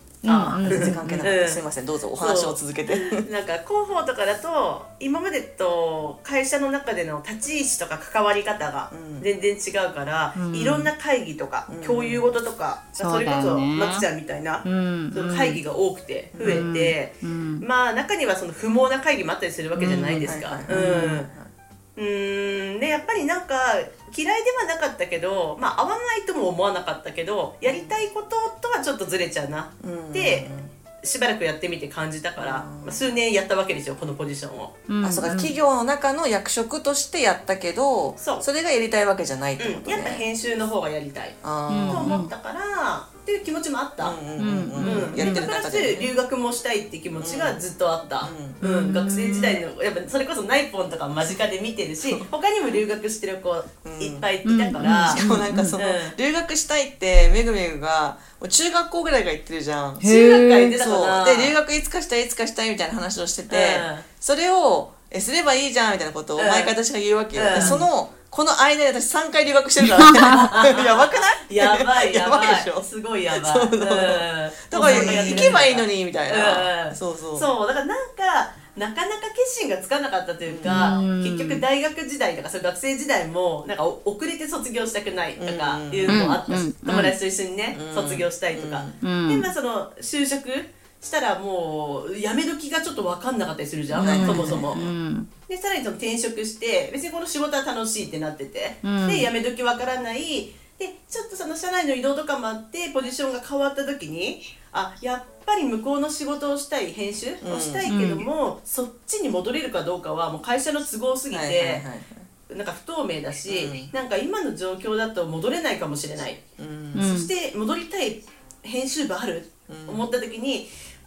あうんうん全然関係なかった、うんすいませんどうぞお話を続けてなんか広報とかだと今までと会社の中での立ち位置とか関わり方がうん全然違うから、うんいろんな会議とか、うん共有事とか、そうそれこだよそねまきちゃんみたいな、うんその会議が多くて増えて、うんまあ中にはその不毛な会議もあったりするわけじゃないですか。うんうんうーんねやっぱりなんか嫌いではなかったけど、まあ、合わないとも思わなかったけどやりたいこととはちょっとずれちゃうなうんでしばらくやってみて感じたから、まあ数年やったわけですよこのポジションを。うんあそうか企業の中の役職としてやったけどそうれがやりたいわけじゃないってうこん、とやっぱね、編集の方がやりたいとあ思ったから、っていう気持ちもあった。あうんうんうんうんうんううんんやってでるプラ中スでね留学もしたいって気持ちがずっとあった、うん学生時代のやっぱそれこそナイポンとか間近で見てるし他にも留学してる子いっぱいいたから、しかもなんかその、うん留学したいってめぐめぐがもう中学校ぐらいから言ってるじゃんへ中学から行ってたかそなうで留学いつかしたいいつかしたいみたいな話をしてて、うんそれをえすればいいじゃんみたいなことを毎回私が言うわけよ、うんでそのこの間で私3回留学してる からねやばくないやばいや やばばいいでしょすごいやばいそううんだからもうそんなやつ行けばいいのにみたいうんうな、んそうそうそうだからなんかなかなか決心がつかなかったというか、うん結局大学時代とかそういう学生時代もなんかお遅れて卒業したくないとかうんいうのもあったし、うん友達と一緒にね、うん卒業したいとか、うんでまあその就職したらもう辞める気がちょっと分かんなかったりするじゃん、うんそもそも、うんでさらにその転職して別にこの仕事は楽しいってなってて、うんで辞め時わからないでちょっとその社内の移動とかもあってポジションが変わった時にあやっぱり向こうの仕事をしたい編集をしたいけども、そっちに戻れるかどうかはもう会社の都合すぎて、はいはいはいなんか不透明だし、うんなんか今の状況だと戻れないかもしれない、うんうんそして戻りたい編集部ある、思った時に